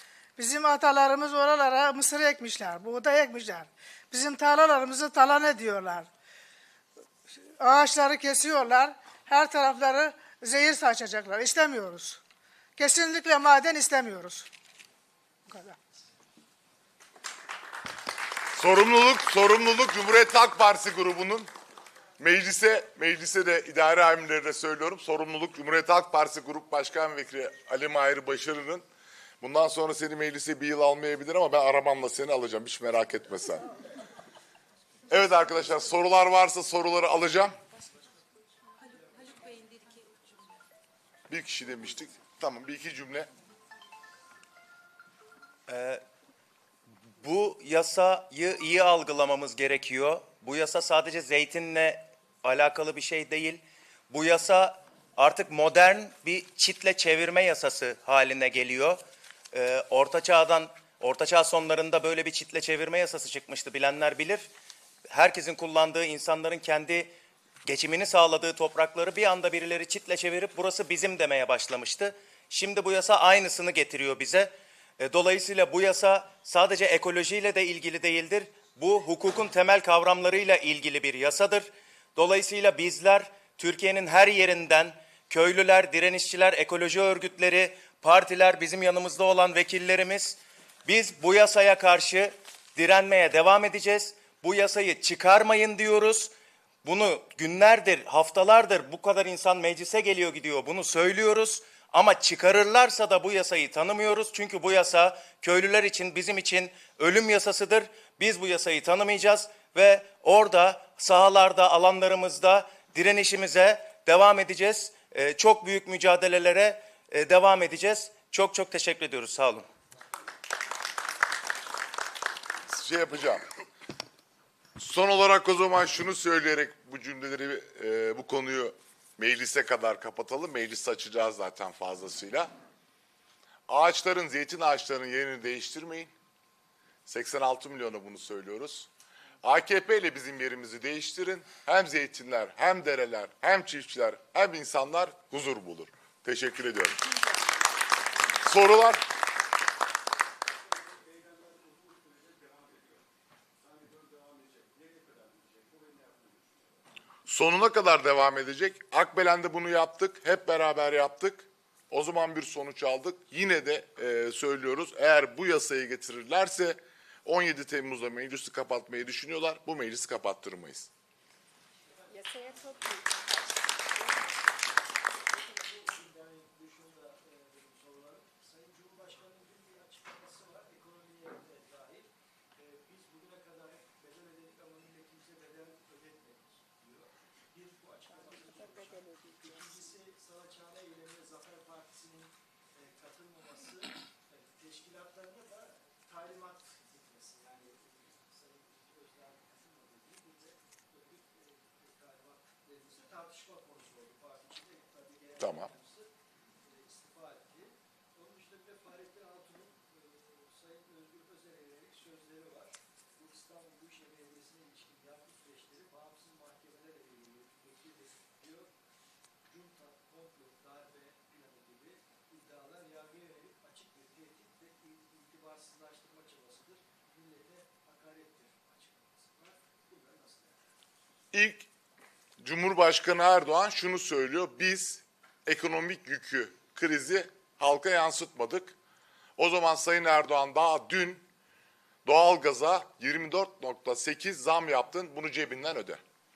Bizim atalarımız oralara mısır ekmişler, buğday ekmişler. Bizim tarlalarımızı talan ediyorlar. Ağaçları kesiyorlar, her tarafları zehir saçacaklar. İstemiyoruz. Kesinlikle maden istemiyoruz. Bu kadar. Sorumluluk, sorumluluk Cumhuriyet Halk Partisi grubunun meclise, meclise de idare amirlerine söylüyorum. Sorumluluk Cumhuriyet Halk Partisi Grup Başkan Vekili Ali Mahir Başarı'nın. Bundan sonra seni meclise bir yıl almayabilir ama ben arabamla seni alacağım. Hiç merak etme sen. Evet arkadaşlar sorular varsa soruları alacağım. Bir kişi demiştik. Tamam bir iki cümle. Bu yasayı iyi algılamamız gerekiyor. Bu yasa sadece zeytinle alakalı bir şey değil. Bu yasa artık modern bir çitle çevirme yasası haline geliyor. Ee, Orta Çağ'dan, Orta Çağ sonlarında böyle bir çitle çevirme yasası çıkmıştı bilenler bilir. Herkesin kullandığı, insanların kendi geçimini sağladığı toprakları bir anda birileri çitle çevirip burası bizim demeye başlamıştı. Şimdi bu yasa aynısını getiriyor bize. E, Dolayısıyla bu yasa sadece ekolojiyle de ilgili değildir. Bu hukukun temel kavramlarıyla ilgili bir yasadır. Dolayısıyla bizler Türkiye'nin her yerinden köylüler, direnişçiler, ekoloji örgütleri, partiler, bizim yanımızda olan vekillerimiz biz bu yasaya karşı direnmeye devam edeceğiz. Bu yasayı çıkarmayın diyoruz. Bunu günlerdir, haftalardır bu kadar insan meclise geliyor gidiyor. Bunu söylüyoruz. Ama çıkarırlarsa da bu yasayı tanımıyoruz. Çünkü bu yasa köylüler için, bizim için ölüm yasasıdır. Biz bu yasayı tanımayacağız ve orada sahalarda, alanlarımızda direnişimize devam edeceğiz. Ee, çok büyük mücadelelere e, devam edeceğiz. Çok çok teşekkür ediyoruz. Sağ olun. şey yapacağım. Son olarak o zaman şunu söyleyerek bu cümleleri, e, bu konuyu meclise kadar kapatalım. Meclis açacağız zaten fazlasıyla. Ağaçların, zeytin ağaçlarının yerini değiştirmeyin. 86 milyona bunu söylüyoruz. AKP ile bizim yerimizi değiştirin. Hem zeytinler, hem dereler, hem çiftçiler, hem insanlar huzur bulur. Teşekkür ediyorum. Sorular? Sonuna kadar devam edecek. Akbelen'de bunu yaptık. Hep beraber yaptık. O zaman bir sonuç aldık. Yine de e, söylüyoruz. Eğer bu yasayı getirirlerse 17 Temmuz'da meclisi kapatmayı düşünüyorlar. Bu meclisi kapattırmayız. yasaya çok büyük Sayın Cumhurbaşkanı'nın dün bir açıklaması var. Ekonomiye de dahil. Ee, biz bugüne kadar hep bedel ödedik ama milletimize bedel ödetmedik diyor. Bir bu açıklaması. İkincisi Savaş Çağla Eylemi Zafer Partisi'nin e, katılmaması e, teşkilatlarına da talimat gitmesi. Yani e, Sayın Özdağ katılmadığı gibi bir de örgüt e, talimat verilmesi tartışma konusu oldu. Parti içinde tabii genel Tamam. e, istifa etti. Onun dışında bir de Fahrettin Altun'un e, Sayın Özgür Özel'e yönelik sözleri var. Bu İstanbul Büyükşehir Belediyesi'ne ilişkin yargı süreçleri bağımsız mahkemelerle ilgili bekliyor diyor. Junta, komplo, darbe planı gibi iddialar yargıya yönelik açık bir tehdit ve itibarsızlaştırma çabasıdır. Millete hakarettir açıklaması var. Bunları nasıl? İlk Cumhurbaşkanı Erdoğan şunu söylüyor. Biz ekonomik yükü, krizi halka yansıtmadık. O zaman Sayın Erdoğan daha dün doğalgaza 24.8 zam yaptın. Bunu cebinden öde.